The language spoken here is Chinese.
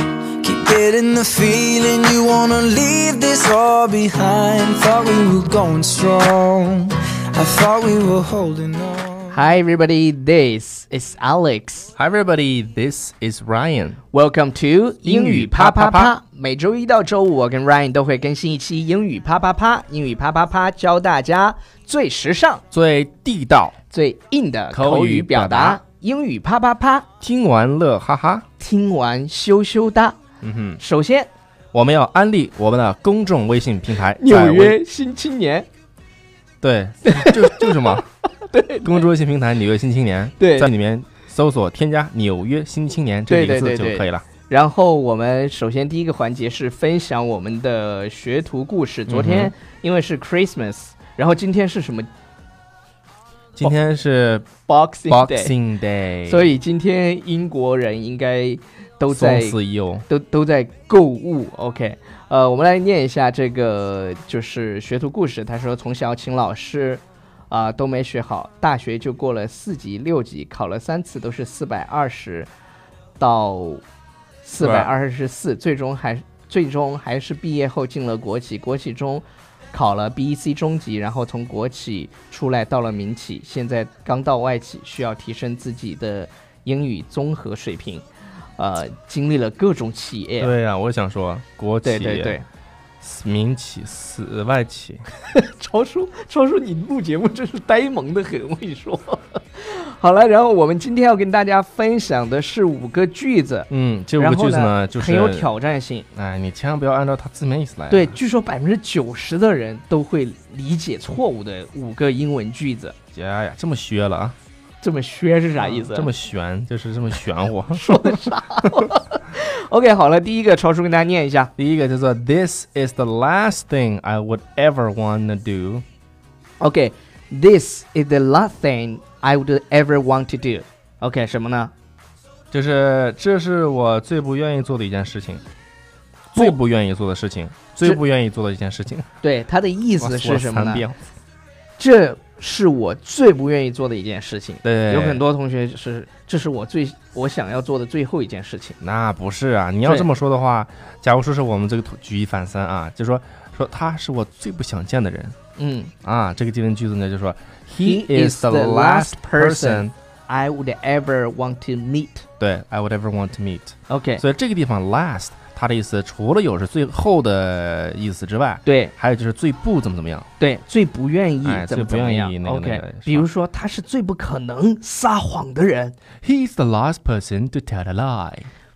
Keep getting the feeling you wanna leave this all behind. Thought we were going strong. I thought we were holding on. Hi, everybody. This is Alex. Hi, everybody. This is Ryan. Welcome to 英英语语啪啪啪啪啪啪。每周一到周五，我跟 Ryan 都会更新一期英语啪啪啪。英语啪啪啪教大家最时尚、最地道，最硬的口口语语表表达。达英语啪啪啪，听完乐哈哈。听完羞羞哒。嗯哼，首先，我们要安利我们的公众微信平台，纽在微约新青年，对， 就就 是嘛，对，公众微信平台《纽约新青年》，对在里面搜索添加“纽约新青年”这对几对个字对就对哦可以了。然后我们首先第一个环节是分享我们的学徒故事。昨天因为是 Christmas，、然后今天是什么今天是 Boxing Day， Boxing Day，所以今天英国人应该都在松死一哦，都都在购物。OK，呃，我们来念一下这个就是学徒故事。他说从小请老师。啊、都没学好，大学就过了四级、六级，考了三次都是四百二十到四百二十四，最终还最终还是毕业后进了国企，国企中考了 BEC 中级，然后从国企出来到了民企，现在刚到外企，需要提升自己的英语综合水平。呃，经历了各种企业，对呀、我想说国企、对对对，民企、死外企，超叔，超叔，你录节目真是呆萌的很，我跟你说。 好了，然后我们今天要跟大家分享的是五个句子，嗯，这五然个后句子呢，就是很有挑战性。哎，你千万不要按照它字面意思来啊。对，据说百分之九十的人都会理解错误的五个英文句子。哎呀，这么削了啊！这么削是啥意思？这么悬，就是这么玄 乎。 OK，好了，第一个超叔跟大家念一下。第一个叫做 This is the last thing I would ever wanna do。 OK，this、is the last thing I would ever want to do。OK，什么呢？就是这是我最不愿意做的一件事情，最不愿意做的事情，最不愿意做的一件事情。对，它的意哇思说是什了么三呢？遍这是我最不愿意做的一件事情。对，有很。多同学是，这是我最我想要做的最后一件事情。那不是啊，你要对这么说的话，假如说是我们这个图举一反三啊，就说说他是我最不想见的人嗯啊，这个这边句子呢就说 He is is the the last last person，I would ever want to meet。对 I would ever want to meet。 OK，所以这个地方 last 它的意思除了有是最后的意思之外，对还有就是最不怎么怎么样。对，最不愿意哎怎么最怎不么愿样意那个那 OK，个是吧比如说他是最不可能撒谎的人。 He is the last person to tell a lie。